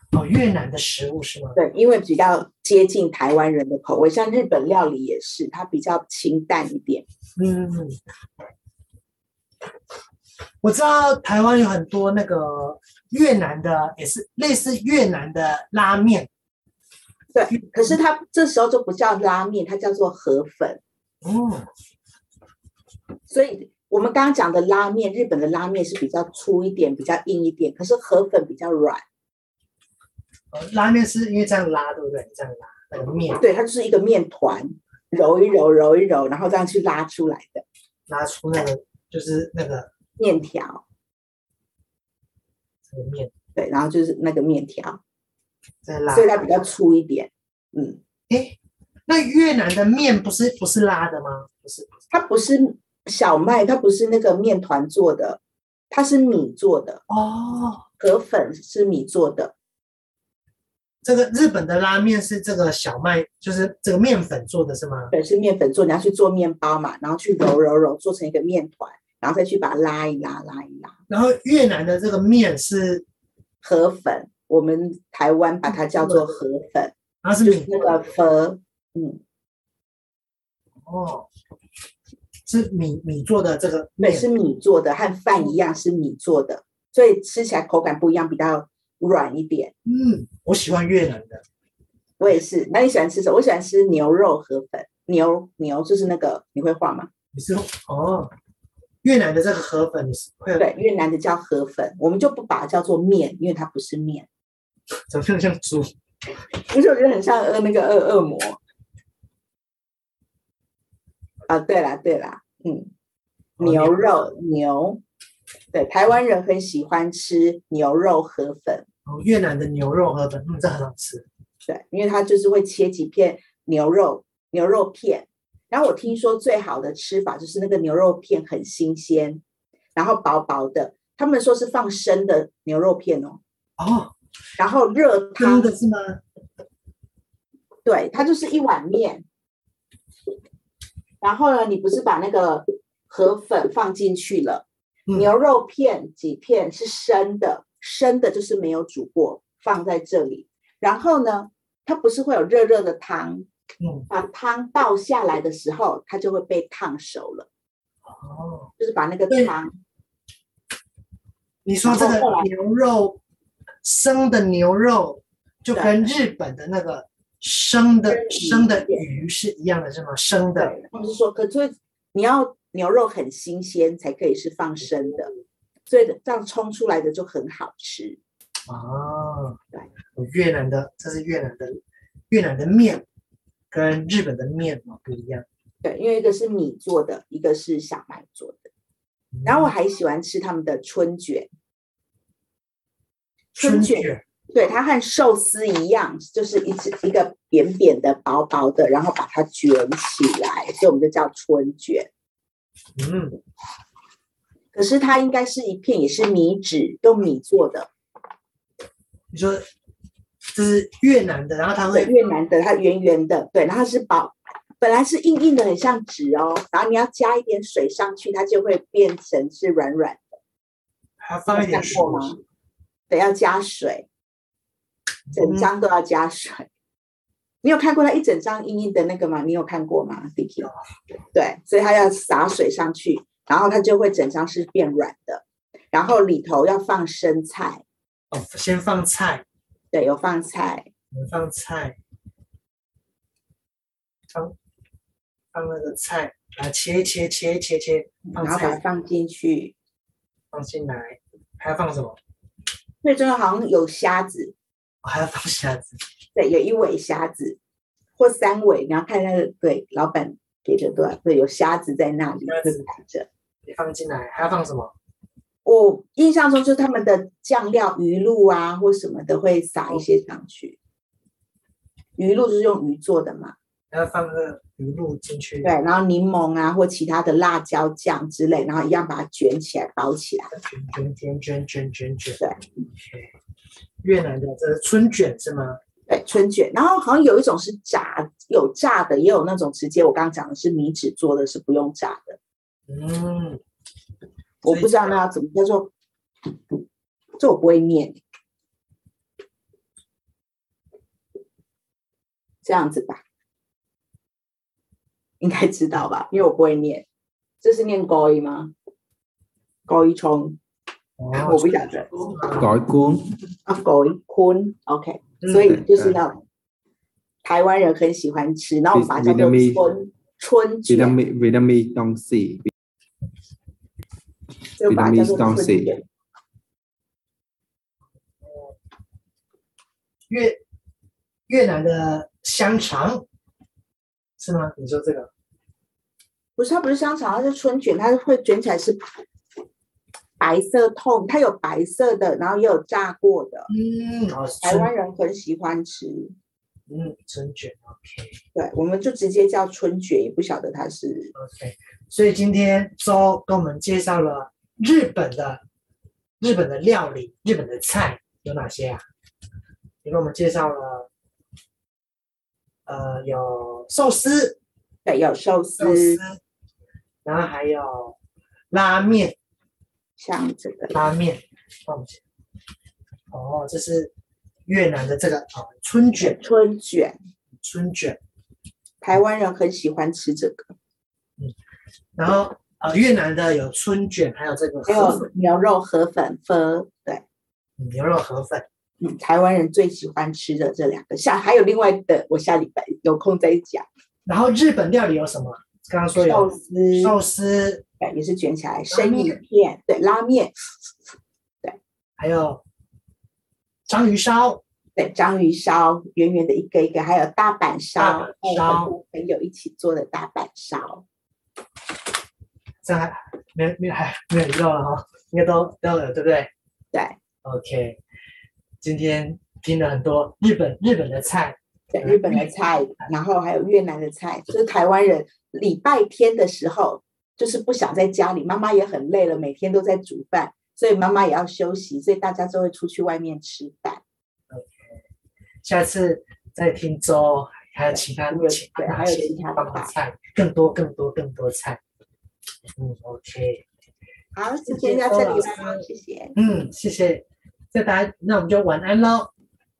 哦，越南的食物是吗？对，因为比较接近台湾人的口味。像日本料理也是，它比较清淡一点。嗯，我知道台湾有很多那个越南的，也是类似越南的拉面，对，可是它这时候就不叫拉面，它叫做河粉。嗯哦，所以我们刚刚讲的拉面，日本的拉面是比较粗一点，比较硬一点，可是河粉比较软。呃拉面是因为这样拉，对不对？这样拉那个面对，它就是一个面团，揉一揉，揉一揉，然后这样去拉出来的拉出那个就是那个面条。这个面，对，然后就是那个面条，再拉所。以它比较粗一点，嗯，哎，那越南的面不是不是拉的吗？不是，不是它不是小麦，它不是那个面团做的，它是米做的，哦，河粉是米做的，这个日本的拉面是这个小麦，就是这个面粉做的是吗？粉是面粉做，你要去做面包嘛，然后去揉揉揉，做成一个面团，然后再去把它拉一拉，拉一拉，然后越南的这个面是，河粉，我们台湾把它叫做河粉，然啊后是就是米那个粉，嗯，哦，是米米做的这个对，面是米做的，和饭一样是米做的，所以吃起来口感不一样，比较软一点。嗯，我喜欢越南的我也是，那你喜欢吃什么？我喜欢吃牛肉河粉，牛牛就是那个你会画吗？你是哦，越南的这个河粉你是会有对，越南的叫河粉，我们就不把它叫做面，因为它不是面，怎么样像猪？而且我觉得很像呃那个恶恶魔。啊，对啦对啦，嗯，哦牛肉牛，对，台湾人很喜欢吃牛肉河粉，哦，越南的牛肉河粉，嗯，这很好吃。对，因为它就是会切几片牛肉牛肉片，然后我听说最好的吃法就是那个牛肉片很新鲜，然后薄薄的，他们说是放生的牛肉片哦，哦，然后热真汤，的是吗？对，它就是一碗面，然后呢，你不是把那个河粉放进去了，嗯牛肉片几片是生的，生的就是没有煮过，放在这里，然后呢，它不是会有热热的汤。嗯，把汤倒下来的时候，它就会被烫熟了，哦，就是把那个对汤，你说这然后后个来牛肉生的牛肉，就对跟日本的那个生的生鱼生的鱼是一样的，是吗？生的，对，他们是说，可所以你要牛肉很新鲜才可以是放生的，所以这样冲出来的就很好吃。哦对，越南的，这是越南的越南的面，跟日本的面嘛不一样。对，因为一个是米做的，一个是小麦做的。然后我嗯还喜欢吃他们的春卷，春春卷对，它和寿司一样，就是一只一个扁扁的、薄薄的，然后把它卷起来，所以我们就叫春卷。嗯，可是它应该是一片也是米纸，用米做的。你说这是越南的，然后它对，会越南的它圆圆的，对，然后它是薄，本来是硬硬的，很像纸哦。然后你要加一点水上去，它就会变成是软软。还要放一点看水过吗对，要加水，整嗯张都要加水。你有看过它一整张硬硬的那个吗？你有看过吗，Dicky？对，啊所以它要洒水上去，然后它就会整张是变软的。然后里头要放生菜，哦，先放菜，对，有放菜，先放菜，放放那个菜，啊，切一切切一切切，放嗯然后把它菜放进去，放进来，还要放什么？最重要好像有虾子，哦还要放虾子，对，有一尾虾子或三尾，你要看那个对老板给的多少，对，有虾子在那里虾就子摆着。也放进来，还要放什么？我印象中就是他们的酱料鱼露啊或什么的会撒一些上去，鱼露就是用鱼做的嘛，还要放个鱼露进去，对，然后柠檬啊或其他的辣椒酱之类，然后一样把它卷起来包起来，卷卷卷卷卷卷卷。对 OK，越南的这是春卷是吗？对，春卷。然后好像有一种是炸，有炸的，也有那种直接我刚刚讲的是米纸做的，是不用炸的。嗯，我所以不知道那要怎么叫做，这我不会念。这样子吧，应该知道吧？因为我不会念，这是念高一吗？高一冲哦我不晓得改光啊，高一坤，OK，嗯所以就是对那种台湾人很喜欢吃，然后我们把它叫做 Vietnamese 春春维他卷，命维他命东西，就把它叫做 Vietnamese 东春西卷。越越南的香肠是吗？你说这个不是，它不是香肠，它是春卷，它会卷起来是白色痛，它有白色的，然后也有炸过的，嗯，好，台春湾人很喜欢吃。嗯春卷，OK 对，我们就直接叫春卷，也不晓得它是 OK。所以今天周跟我们介绍了日本的日本的料理，日本的菜有哪些啊？你给我们介绍了，呃，有寿司，对，有寿寿司司，，然后还有拉面。像这个拉面，放起来哦，这是越南的这个哦，春卷，春卷，春卷。台湾人很喜欢吃这个，然后呃，越南的有春卷，还有这个还河有粉，牛肉河粉粉，对，牛肉河粉。嗯，台湾人最喜欢吃的这两个，下还有另外的，我下礼拜有空再讲。然后日本料理有什么？刚刚说寿有司，寿司，对，也是卷起来，拉生面鱼片，对，拉面，还有章鱼烧，对，章鱼烧，圆圆的一个一个，还有大阪烧，大阪还有烧很多朋友一起做的大阪烧，这还没没还没有到了哈、哦，应该都都有对不对对， ？OK，今天听了很多日本日本的菜，对，嗯日本的菜，然后还有越南的菜，就是台湾人礼拜天的时候，就是不想在家里，妈妈也很累了，每天都在煮饭，所以妈妈也要休息，所以大家就会出去外面吃饭，下次再听周，还有其他对其他对哪还有些其他棒的的吧菜，更多更多更多菜。嗯，OK，好，今谢谢天到周这老里师啦，谢谢，嗯，谢谢，那大家，那我们就晚安喽。